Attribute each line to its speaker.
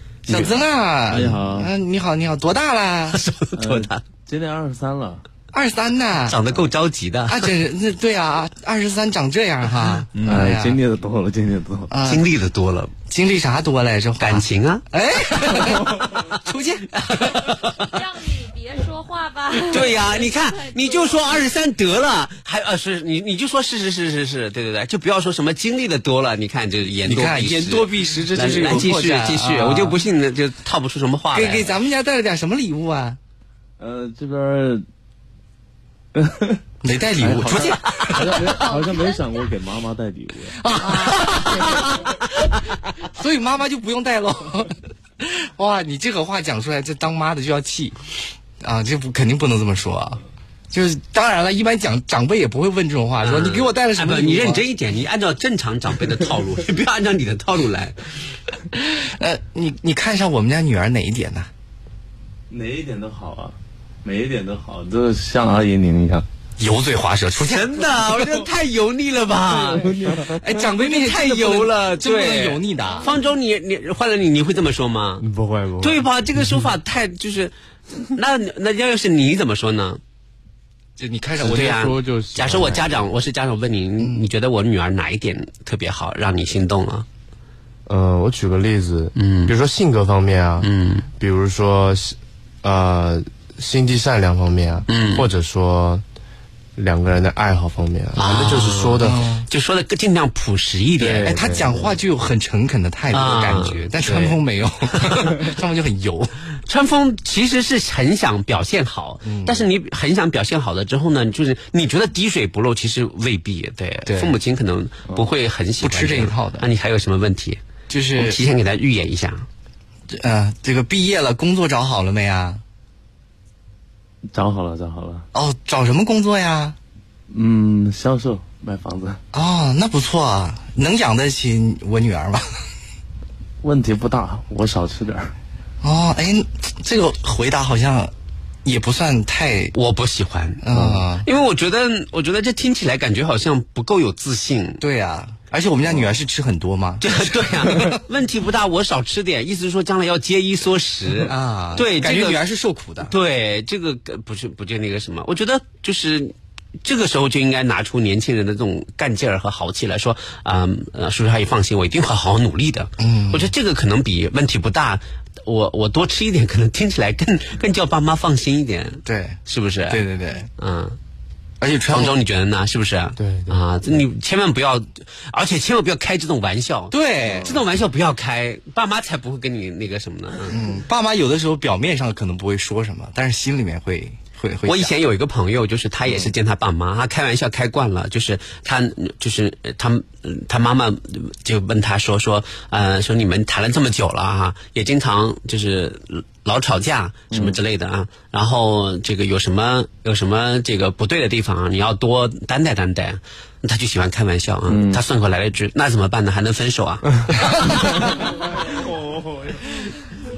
Speaker 1: 小曾啊，
Speaker 2: 你好
Speaker 1: 嗯，你好，你好，多大啦？
Speaker 3: 多大？
Speaker 2: 今年二十三了，
Speaker 1: 二三呐。
Speaker 3: 长得够着急的，
Speaker 1: 啊，真是那对啊，二十三长这样哈，哎
Speaker 2: 哎，
Speaker 1: 呀
Speaker 2: 经历的多了，经历的多了。
Speaker 1: 啊，
Speaker 3: 经历的多了，
Speaker 1: 经历啥多来着？
Speaker 3: 感情啊，
Speaker 1: 哎， 出去，
Speaker 4: 让你别说话吧。
Speaker 3: 对呀、你看，你就说二十三得了，还呃是你你就说是是是是是，对对对，就不要说什么经历的多了，你看这言
Speaker 1: 你
Speaker 3: 多
Speaker 1: 看
Speaker 3: 必失
Speaker 1: 言多必失，这就是
Speaker 3: 来
Speaker 1: 有
Speaker 3: 来继
Speaker 1: 破
Speaker 3: 续
Speaker 1: 绽
Speaker 3: 继续，
Speaker 1: 啊
Speaker 3: 我就不信你就套不出什么话
Speaker 1: 给
Speaker 3: 来。
Speaker 1: 给咱们家带了点什么礼物啊？
Speaker 2: 呃，这边儿
Speaker 1: 没带礼物，出去。
Speaker 2: 好像没好像没想过给妈妈带礼物。
Speaker 1: 所以妈妈就不用带喽。 哇，你这个话讲出来，这当妈的就要气啊！这不肯定不能这么说啊。就是当然了，一般讲长辈也不会问这种话，说、你给我带了什么
Speaker 3: 啊
Speaker 1: 礼
Speaker 3: 不
Speaker 1: 物啊、
Speaker 3: 你认真一点，你按照正常长辈的套 路，你不要按照你的套路来。
Speaker 1: 呃，你你看上我们家女儿哪一点呢、
Speaker 2: 哪一点都好啊，每一点都好，就是像阿姨您一样。
Speaker 1: 油嘴滑舌出现，
Speaker 3: 真的，我觉得太油腻了 吧？哎，掌柜你太油了，
Speaker 1: 真的不能
Speaker 3: 对，
Speaker 1: 油腻的啊
Speaker 3: 方舟，你你换了你，你会这么说吗？
Speaker 5: 不会不会，
Speaker 3: 对吧？这个说法太就是，那那要是你怎么说呢？
Speaker 1: 就你开始
Speaker 3: 我
Speaker 1: 我
Speaker 3: 这
Speaker 1: 这
Speaker 3: 样
Speaker 1: 样，
Speaker 5: 说就行哎
Speaker 3: 假设我家长，我是家长，问你，
Speaker 1: 嗯
Speaker 3: 你觉得我女儿哪一点特别好，让你心动啊了？
Speaker 5: 呃，我举个例子，
Speaker 3: 嗯
Speaker 5: 比如说性格方面啊，
Speaker 3: 嗯，
Speaker 5: 比如说，呃，心地善良方面啊，
Speaker 3: 嗯
Speaker 5: 或者说两个人的爱好方面啊，反正就是说的，
Speaker 1: 嗯
Speaker 3: 就说的尽量朴实一
Speaker 5: 对
Speaker 3: 点
Speaker 1: 哎，。他讲话就有很诚恳的态度
Speaker 3: 啊
Speaker 1: 的感觉，但川 峰没有， 川峰就很油。
Speaker 3: 川峰其实是很想表现好，
Speaker 1: 嗯
Speaker 3: 但是你很想表现好了之后呢，就是你觉得滴水不漏，其实未必。对，
Speaker 1: 对嗯
Speaker 3: 父母亲可能不会很喜欢
Speaker 1: 不吃这一
Speaker 3: 样
Speaker 1: 套的
Speaker 3: 那你还有什么问题？
Speaker 1: 就
Speaker 3: 我们
Speaker 1: 是
Speaker 3: 提前给他预演一下。
Speaker 1: 呃，这个毕业了，工作找好了没啊？
Speaker 2: 找好了，找好了。
Speaker 1: 哦，找什么工作呀？
Speaker 2: 嗯，销售卖房子，
Speaker 1: 哦，那不错啊，能养得起我女儿吗？
Speaker 2: 问题不大，我少吃点儿。
Speaker 1: 哦，哎，这个回答好像也不算太，
Speaker 3: 我不喜欢，
Speaker 1: 嗯，
Speaker 3: 因为我觉得，我觉得这听起来感觉好像不够有自信。
Speaker 1: 对啊，而且我们家女儿是吃很多 吗？
Speaker 3: 对对呀、问题不大，我少吃点，意思是说将来要节衣缩食
Speaker 1: 啊，
Speaker 3: 对，
Speaker 1: 感觉
Speaker 3: 这
Speaker 1: 女
Speaker 3: 个
Speaker 1: 儿是受苦的。
Speaker 3: 对这个呃不是不就那个什么？我觉得就是这个时候就应该拿出年轻人的这种干劲儿和豪气来说，嗯、呃，叔叔阿姨放心，我一定会好好努力的。嗯，我觉得这个可能比问题不大，我我多吃一点，可能听起来更更叫爸妈放心一点，
Speaker 1: 对，
Speaker 3: 是不是？
Speaker 1: 对对对，
Speaker 3: 嗯。
Speaker 1: 而且
Speaker 3: 方
Speaker 1: 川
Speaker 3: 舟，你觉得呢？是不是？
Speaker 5: 对对
Speaker 3: 啊，这你千万不要，而且千万不要开这种玩笑。
Speaker 1: 对
Speaker 3: 这种玩笑不要开，爸妈才不会跟你那个什么呢。嗯，
Speaker 1: 嗯爸妈有的时候表面上可能不会说什么，但是心里面会会会想。
Speaker 3: 我以前有一个朋友，就是他也是见他爸妈，他开玩笑开惯了，就是他就是呃他嗯他妈妈就问他说说呃说你们谈了这么久了啊，也经常就是老吵架什么之类的啊，然后这个有什么有什么这个不对的地方啊，你要多担待担待。他就喜欢开玩笑啊，他顺口来了一句：“那怎么办呢？还能分手啊？”